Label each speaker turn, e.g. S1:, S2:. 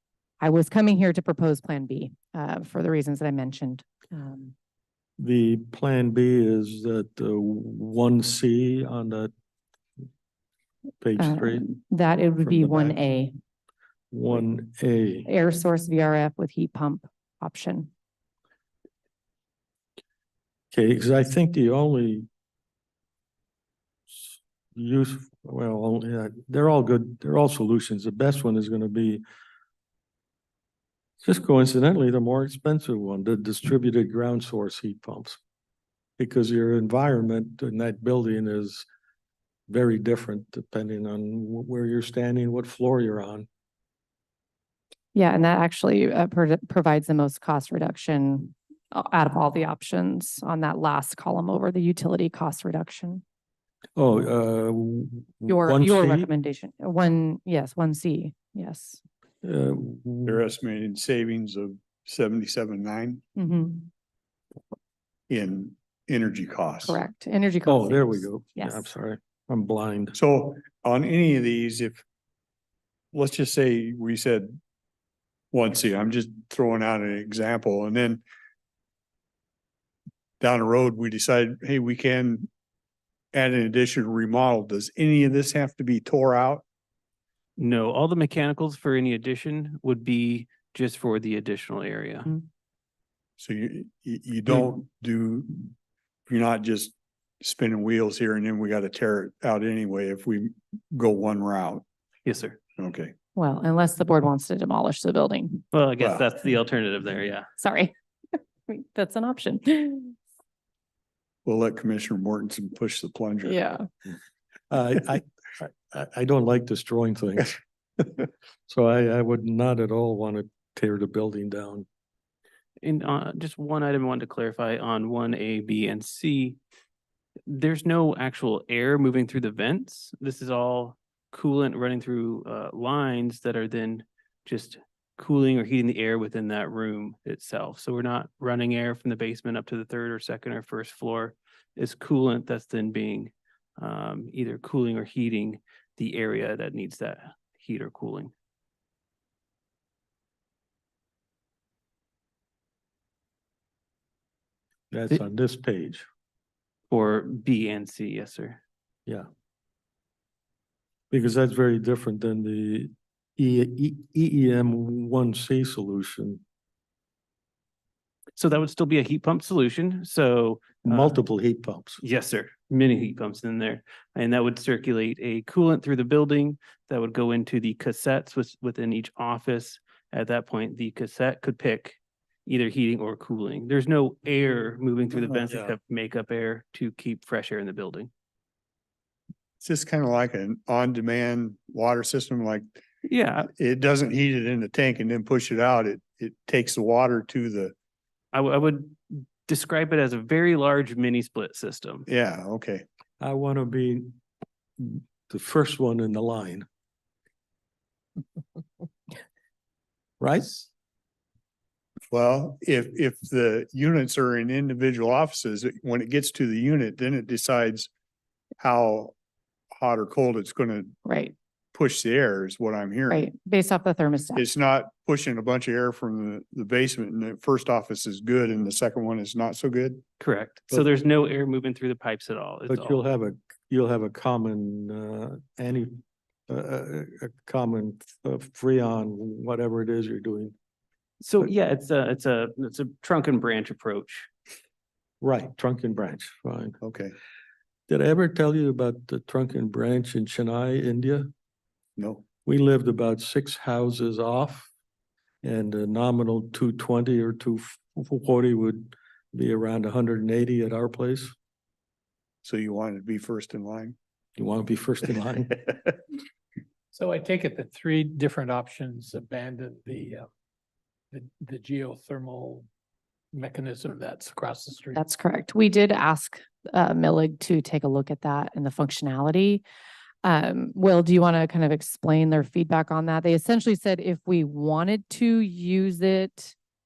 S1: I was coming here to propose Plan B, uh, for the reasons that I mentioned. Um,
S2: The plan B is that uh, one C on that page three,
S1: um, That it would
S2: From
S1: be
S2: the back.
S1: one A,
S2: one A.
S1: air source VRF with heat pump option.
S2: Okay, because I think the only s- use, well, only, uh, they're all good, they're all solutions. The best one is going to be just coincidentally, the more expensive one, the distributed ground source heat pumps. Because your environment in that building is very different depending on wh- where you're standing, what floor you're on.
S1: Yeah, and that actually uh, pro- provides the most cost reduction uh, out of all the options on that last column over the utility cost reduction.
S2: Oh, uh. w-
S1: Your,
S2: one
S1: your
S2: C,
S1: recommendation, uh, one, yes, one C, yes.
S2: uh, w-
S3: They're estimating savings of seventy-seven nine
S1: hmm
S3: in energy costs.
S1: correct. Energy. cost
S2: Oh, there we
S1: savings.
S2: go. Yeah, I'm
S1: Yes.
S2: sorry. I'm blind.
S3: So on any of these, if, let's just say we said one C, I'm just throwing out an example, and then down the road, we decide, hey, we can add an additional remodel. Does any of this have to be tore out?
S4: No, all the mechanicals for any addition would be just for the additional area.
S1: Mm.
S3: So you, you, you don't do, you're not just spinning wheels here and then we gotta tear it out anyway if we go one route.
S4: Yes, sir.
S3: Okay.
S1: Well, unless the board wants to demolish the building,
S4: Well, I guess
S3: Wow.
S4: that's the alternative there, yeah.
S1: sorry. That's an option.
S3: We'll let Commissioner Mortensen push the plunger.
S1: Yeah.
S2: I, I, I- I, I don't like destroying things. So I, I would not at all want to tear the building down.
S4: And uh, just one item I wanted to clarify on one A, B, and C. There's no actual air moving through the vents. This is all coolant running through uh, lines that are then just cooling or heating the air within that room itself. So we're not running air from the basement up to the third or second or first floor. It's coolant that's then being um, either cooling or heating the area that needs that heat or cooling.
S2: That's
S4: Th-
S2: on this page.
S4: Or B and C, yes, sir.
S2: Because that's very different than the E, E, EEM one C solution,
S4: So that would still be a heat pump solution. So Uh,
S2: multiple heat pumps.
S4: Yes, sir. Mini heat pumps in there. And that would circulate a coolant through the building that would go into the cassettes with, within each office. At that point, the cassette could pick either heating or cooling. There's no air moving through the
S2: Uh,
S4: vents
S2: yeah.
S4: except makeup air to keep fresh air in the building.
S3: It's just kind of like an on-demand water system, like
S4: Yeah,
S3: it doesn't heat it in the tank and then push it out. It, it takes the water to the,
S4: I, w- I would describe it as a very large mini split system.
S3: yeah, okay.
S2: I want to be the first one in the line. Right?
S3: Well, if, if the units are in individual offices, it- when it gets to the unit, then it decides how hot or cold it's gonna
S1: Right,
S3: push the air is what I'm hearing.
S1: right. Based off the thermostat.
S3: It's not pushing a bunch of air from the, the basement and the first office is good and the second one is not so good.
S4: Correct.
S2: But-
S4: So there's no air moving through the pipes at all. It's
S2: But
S4: all-
S2: you'll have a, you'll have a common, uh, any, uh, uh, a common uh, freon, whatever it is you're doing.
S4: So
S2: but-
S4: yeah, it's a, it's a, it's a trunk and branch approach.
S2: Right, trunk and branch, fine.
S3: Okay,
S2: Did I ever tell you about the trunk and branch in Chennai, India?
S3: no,
S2: We lived about six houses off. And the nominal two twenty or two forty would be around hundred and eighty at our place.
S3: so you wanted to be first in line?
S2: You want to be first in line?
S5: So I take it the three different options abandon the, uh, the, the geothermal mechanism that's across the street.
S1: That's correct. We did ask uh Millig to take a look at that and the functionality. Um, Will, do you want to kind of explain their feedback on that? They essentially said if we wanted to use it,